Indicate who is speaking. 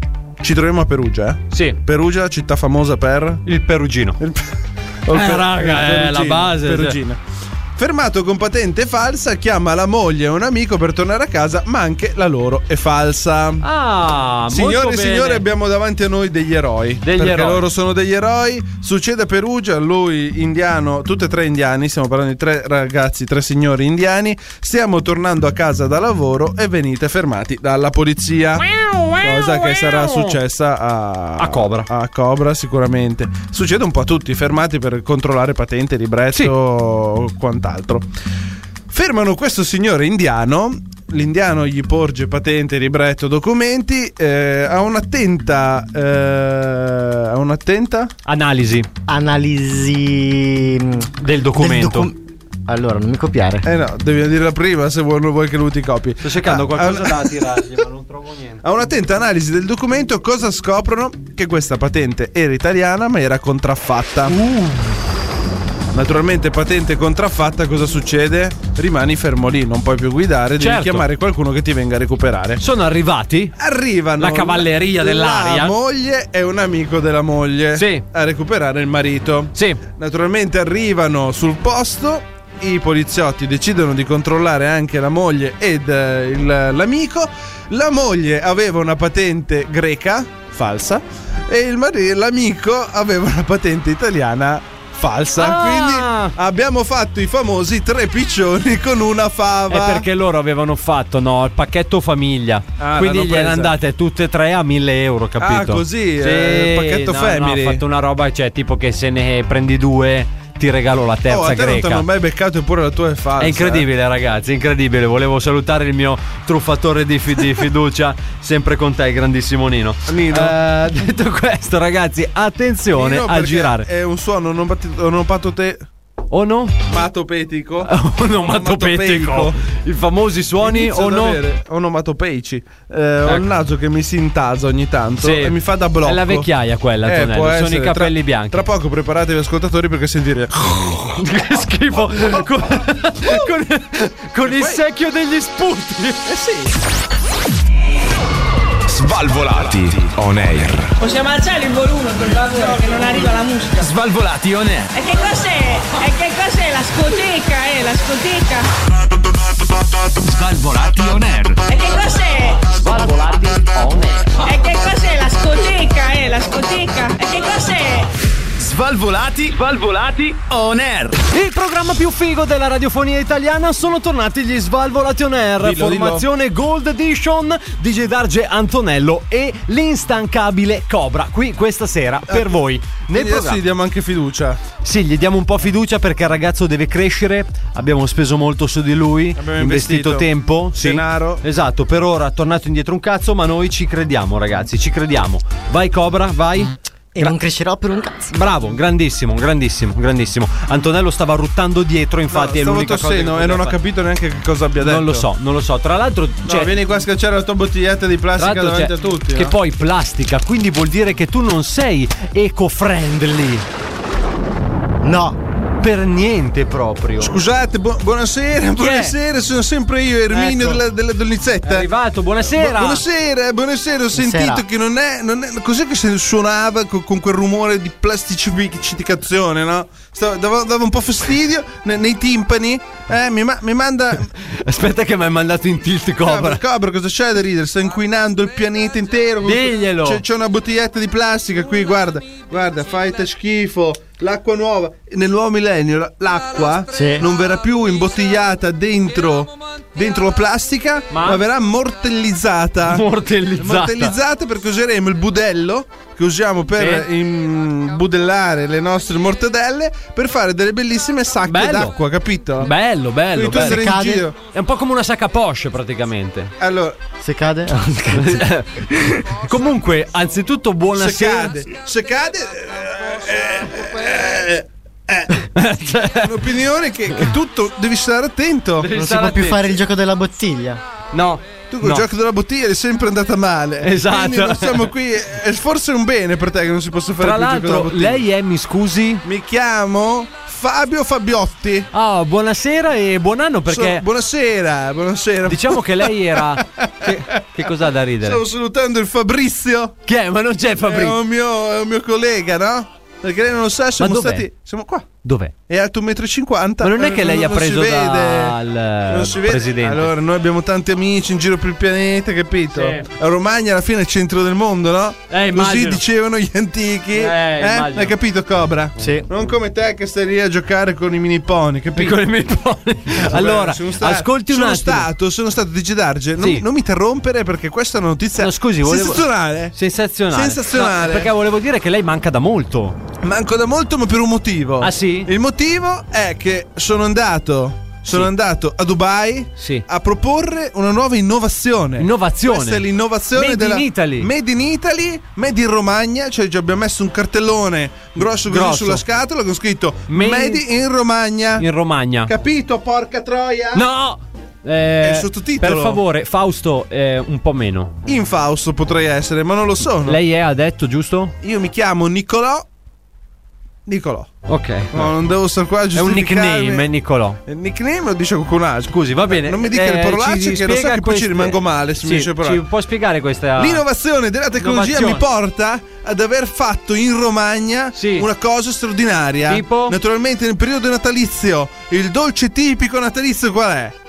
Speaker 1: Ci troviamo a Perugia, eh?
Speaker 2: Sì.
Speaker 1: Perugia, città famosa per
Speaker 2: Il Perugino.
Speaker 1: il
Speaker 2: Eh, raga, è la base, cioè.
Speaker 1: Perugina. Fermato con patente falsa, chiama la moglie e un amico per tornare a casa, ma anche la loro è falsa.
Speaker 2: Ah,
Speaker 1: Signore
Speaker 2: molto
Speaker 1: e
Speaker 2: bene.
Speaker 1: signori, abbiamo davanti a noi degli eroi.
Speaker 2: Degli
Speaker 1: perché
Speaker 2: eroi.
Speaker 1: loro sono degli eroi. Succede a Perugia, lui indiano, tutti e tre indiani. Stiamo parlando di tre ragazzi, tre signori indiani. Stiamo tornando a casa da lavoro e venite fermati dalla polizia. Cosa che
Speaker 3: oh.
Speaker 1: sarà successa a,
Speaker 2: A Cobra.
Speaker 1: a Cobra, sicuramente. Succede un po' a tutti, fermati per controllare patente, libretto
Speaker 2: Sì.
Speaker 1: o quant'altro. Fermano questo signore indiano. L'indiano gli porge patente, libretto, documenti. eh, ha un'attenta. eh, ha un'attenta.
Speaker 2: Analisi
Speaker 3: Analisi mm,
Speaker 2: del documento.
Speaker 3: del docu- allora, non mi copiare.
Speaker 1: Eh no, devi dirla prima se vuoi, non vuoi che lui ti copi.
Speaker 2: Sto cercando
Speaker 1: Ah,
Speaker 2: qualcosa
Speaker 1: ha-
Speaker 2: da tirargli, ma non trovo niente.
Speaker 1: A un'attenta analisi del documento cosa scoprono? Che questa patente era italiana ma era contraffatta. Naturalmente patente contraffatta cosa succede? Rimani fermo lì, non puoi più guidare, devi
Speaker 2: Certo.
Speaker 1: chiamare qualcuno che ti venga a recuperare.
Speaker 2: Sono arrivati?
Speaker 1: Arrivano
Speaker 2: La cavalleria dell'aria.
Speaker 1: La moglie e un amico della moglie
Speaker 2: Sì.
Speaker 1: a recuperare il marito.
Speaker 2: Sì.
Speaker 1: Naturalmente arrivano sul posto. I poliziotti decidono di controllare anche la moglie ed eh, il- l'amico. La moglie aveva una patente greca falsa e il mari- l'amico aveva una patente italiana falsa.
Speaker 2: Ah.
Speaker 1: Quindi abbiamo fatto i famosi tre piccioni con una
Speaker 2: È
Speaker 1: fava.
Speaker 2: perché loro avevano fatto no, il pacchetto famiglia.
Speaker 1: Ah,
Speaker 2: Quindi
Speaker 1: l'hanno
Speaker 2: gliele
Speaker 1: presa.
Speaker 2: andate tutte e tre a 1000 euro, capito?
Speaker 1: Ah, così, eh, pacchetto
Speaker 2: no,
Speaker 1: family.
Speaker 2: No, ho fatto una roba, cioè, tipo che se ne prendi due, ti regalo la terza
Speaker 1: Oh, a te non ti
Speaker 2: greca.
Speaker 1: hanno mai beccato eppure la tua è falsa.
Speaker 2: È
Speaker 1: eh.
Speaker 2: incredibile, ragazzi, incredibile. Volevo salutare il mio truffatore di, fi- di fiducia, sempre con te, grandissimo Nino.
Speaker 1: Nino.
Speaker 2: Eh, detto questo, ragazzi, attenzione
Speaker 1: Nino,
Speaker 2: a
Speaker 1: perché
Speaker 2: girare.
Speaker 1: È un suono non, pati- non patote-
Speaker 2: O no?
Speaker 1: matopetico.
Speaker 2: Onomatopetico. I famosi suoni
Speaker 1: Inizio
Speaker 2: o
Speaker 1: ad
Speaker 2: no? Ecco.
Speaker 1: avere onomatopeici. Eh, Ho il naso che mi si intasa ogni tanto
Speaker 2: Sì.
Speaker 1: e mi fa da blocco.
Speaker 2: È la vecchiaia quella,
Speaker 1: Eh,
Speaker 2: Antonello.
Speaker 1: può
Speaker 2: Sono i
Speaker 1: essere.
Speaker 2: capelli
Speaker 1: Tra-
Speaker 2: bianchi.
Speaker 1: Tra poco preparatevi ascoltatori perché sentire
Speaker 2: che schifo. con, con- con il secchio degli sputi. Eh sì.
Speaker 4: Possiamo alzare il volume per favore che non arriva la musica.
Speaker 5: Svalvolati on air.
Speaker 4: E che cos'è? E che cos'è la scoteca? Eh, la scoteca?
Speaker 5: Svalvolati on air.
Speaker 4: E che cos'è? Svalvolati E che cos'è la scoteca? Eh, la scoteca? E che cos'è?
Speaker 5: Svalvolati. Svalvolati on air.
Speaker 2: Il programma più figo della radiofonia italiana sono tornati gli Svalvolati on Air.
Speaker 1: Dillo,
Speaker 2: formazione Gold Edition DJ Darge Antonello e l'instancabile Cobra. Qui questa sera per voi. Nel
Speaker 1: Eh, Quindi adesso
Speaker 2: programma.
Speaker 1: gli diamo anche fiducia.
Speaker 2: Sì, gli diamo un po' fiducia perché il ragazzo deve crescere. Abbiamo speso molto su di lui.
Speaker 1: Abbiamo
Speaker 2: investito,
Speaker 1: investito
Speaker 2: tempo, sì.
Speaker 1: denaro.
Speaker 2: Esatto, per ora è tornato indietro un cazzo, ma noi ci crediamo, ragazzi, ci crediamo. Vai Cobra, vai.
Speaker 3: E non crescerò per un cazzo.
Speaker 2: Bravo, grandissimo, grandissimo, grandissimo. Antonello stava ruttando dietro, infatti è
Speaker 1: Stavo
Speaker 2: l'unica cosa che
Speaker 1: tossendo e
Speaker 2: poteva
Speaker 1: non ho
Speaker 2: fare.
Speaker 1: capito neanche che cosa abbia detto.
Speaker 2: Non lo so, non lo so. Tra l'altro
Speaker 1: No,
Speaker 2: cioè,
Speaker 1: vieni qua a schiacciare la tua bottiglietta di
Speaker 2: tra
Speaker 1: plastica
Speaker 2: l'altro,
Speaker 1: davanti
Speaker 2: cioè,
Speaker 1: a tutti. eh.
Speaker 2: che
Speaker 1: no?
Speaker 2: poi plastica, quindi vuol dire che tu non sei eco-friendly
Speaker 3: No.
Speaker 2: per niente proprio.
Speaker 1: Scusate, bu- buonasera, buonasera, sono sempre io, Erminio
Speaker 2: Ecco.
Speaker 1: della, della
Speaker 2: È
Speaker 1: Donizzetta.
Speaker 2: arrivato,
Speaker 1: Bu-
Speaker 2: buonasera.
Speaker 1: buonasera, buonasera, ho sentito
Speaker 3: Buonasera.
Speaker 1: che non è, non è- Cos'è che se suonava co- con, quel rumore di plasticificazione, no? Stavo- dava, dava un po' fastidio ne- nei timpani. Eh, mi, ma- mi manda.
Speaker 2: Aspetta che mi hai mandato in tilt
Speaker 1: Cobra.
Speaker 2: Cobra.
Speaker 1: Cobra, cosa c'è da ridere? Sta inquinando il pianeta intero.
Speaker 2: Diglielo.
Speaker 1: C'è, c'è una bottiglietta di plastica qui, guarda. Guarda, fate schifo. L'acqua nuova. Nel nuovo millennio la- l'acqua
Speaker 3: Sì.
Speaker 1: non verrà più imbottigliata dentro, dentro la plastica, ma,
Speaker 2: Ma?
Speaker 1: verrà mortellizzata.
Speaker 2: Mortellizzata.
Speaker 1: Mortellizzata perché useremo il budello che usiamo per
Speaker 2: Sì.
Speaker 1: im- budellare le nostre mortadelle per fare delle bellissime sacche
Speaker 2: Bello.
Speaker 1: d'acqua, capito?
Speaker 2: Bello, bello.
Speaker 1: Quindi tu
Speaker 2: bello.
Speaker 1: andrai in
Speaker 3: Cade.
Speaker 1: giro.
Speaker 2: È un po' come una sacca Porsche praticamente.
Speaker 1: Allora,
Speaker 3: Se cade.
Speaker 2: Comunque, anzitutto
Speaker 1: se
Speaker 2: buonasera.
Speaker 1: cade, se cade, eh, eh, eh, eh. un'opinione che, che tutto devi stare attento.
Speaker 2: Cioè, Devi
Speaker 3: non si
Speaker 2: stare
Speaker 3: può più
Speaker 2: attenti.
Speaker 3: fare il gioco della bottiglia.
Speaker 2: No,
Speaker 1: Tu col
Speaker 2: No.
Speaker 1: gioco della bottiglia è sempre andata male.
Speaker 2: Esatto.
Speaker 1: Quindi non siamo qui. È forse un bene per te che non si possa fare
Speaker 2: Tra
Speaker 1: più il gioco della
Speaker 2: l'altro,
Speaker 1: bottiglia.
Speaker 2: lei è, mi scusi?
Speaker 1: Mi chiamo Fabio Fabiotti.
Speaker 2: Ah, buonasera e buon anno perché
Speaker 1: So- buonasera, buonasera.
Speaker 2: diciamo che lei era. Che, che cos'ha da ridere?
Speaker 1: Stavo salutando il Fabrizio.
Speaker 2: Chi è? Ma non c'è
Speaker 1: È
Speaker 2: Fabrizio.
Speaker 1: un, mio, è un mio collega, no? Perché lei non lo sa, siamo
Speaker 2: dov'è?
Speaker 1: stati. Siamo qua.
Speaker 2: Dov'è?
Speaker 1: È alto 1,50 m.
Speaker 2: Ma non è che lei ha preso
Speaker 1: Eh, si vede.
Speaker 2: dal eh,
Speaker 1: Non si vede.
Speaker 2: presidente.
Speaker 1: Allora, noi abbiamo tanti amici in giro per il pianeta, capito?
Speaker 2: Sì.
Speaker 1: La Romagna alla fine è il centro del mondo, no?
Speaker 2: Eh,
Speaker 1: Così
Speaker 2: immagino.
Speaker 1: dicevano gli antichi.
Speaker 2: Eh, immagino.
Speaker 1: Hai capito, Cobra?
Speaker 3: Sì.
Speaker 1: Non come te che stai lì a giocare con i mini pony, capito?
Speaker 2: Piccoli meloni. Allora,
Speaker 1: Sono sta-
Speaker 2: ascolti un
Speaker 1: sono
Speaker 2: attimo.
Speaker 1: Stato, sono stato di Gedarge. Non,
Speaker 2: Sì.
Speaker 1: non mi interrompere perché questa è una notizia
Speaker 2: No, scusi, volevo-
Speaker 1: sensazionale.
Speaker 2: Sensazionale.
Speaker 1: Sensazionale.
Speaker 2: No, perché volevo dire che lei manca da molto.
Speaker 1: Manco da molto, ma per un motivo.
Speaker 2: Ah, sì?
Speaker 1: Il motivo è che sono andato. Sono
Speaker 2: Sì.
Speaker 1: andato a Dubai
Speaker 2: Sì.
Speaker 1: a proporre una nuova innovazione.
Speaker 2: Innovazione.
Speaker 1: Questa è l'innovazione
Speaker 2: Made
Speaker 1: della
Speaker 2: in Italy.
Speaker 1: Made in Italy, Made in Romagna. Cioè, già abbiamo messo un cartellone grosso, così
Speaker 2: Grosso.
Speaker 1: sulla scatola con scritto
Speaker 2: Made-
Speaker 1: Made, in Romagna.
Speaker 2: In Romagna.
Speaker 1: Capito, porca troia?
Speaker 2: No! Eh,
Speaker 1: il sottotitolo.
Speaker 2: Per favore, Fausto, eh, un po' meno.
Speaker 1: Infausto potrei essere, ma non lo sono.
Speaker 2: Lei è detto giusto?
Speaker 1: Io mi chiamo Nicolò. Nicolò.
Speaker 2: Ok.
Speaker 1: No, non devo stare qua a
Speaker 2: È un
Speaker 1: giustificarmi.
Speaker 2: nickname, è Nicolò.
Speaker 1: Il Eh, nickname lo dice qualcun altro. Eh,
Speaker 2: Scusi, va bene. Eh,
Speaker 1: Non mi dica le parolacce
Speaker 2: ci
Speaker 1: che lo so
Speaker 2: spiega
Speaker 1: che poi ci rimango male se mi
Speaker 2: Sì,
Speaker 1: dice parolacce.
Speaker 2: Ci può spiegare questa.
Speaker 1: L'innovazione della tecnologia
Speaker 2: Ah. Innovazione.
Speaker 1: mi porta ad aver fatto in Romagna
Speaker 2: Sì.
Speaker 1: una cosa straordinaria.
Speaker 2: Tipo?
Speaker 1: Naturalmente nel periodo natalizio, il dolce tipico natalizio qual è?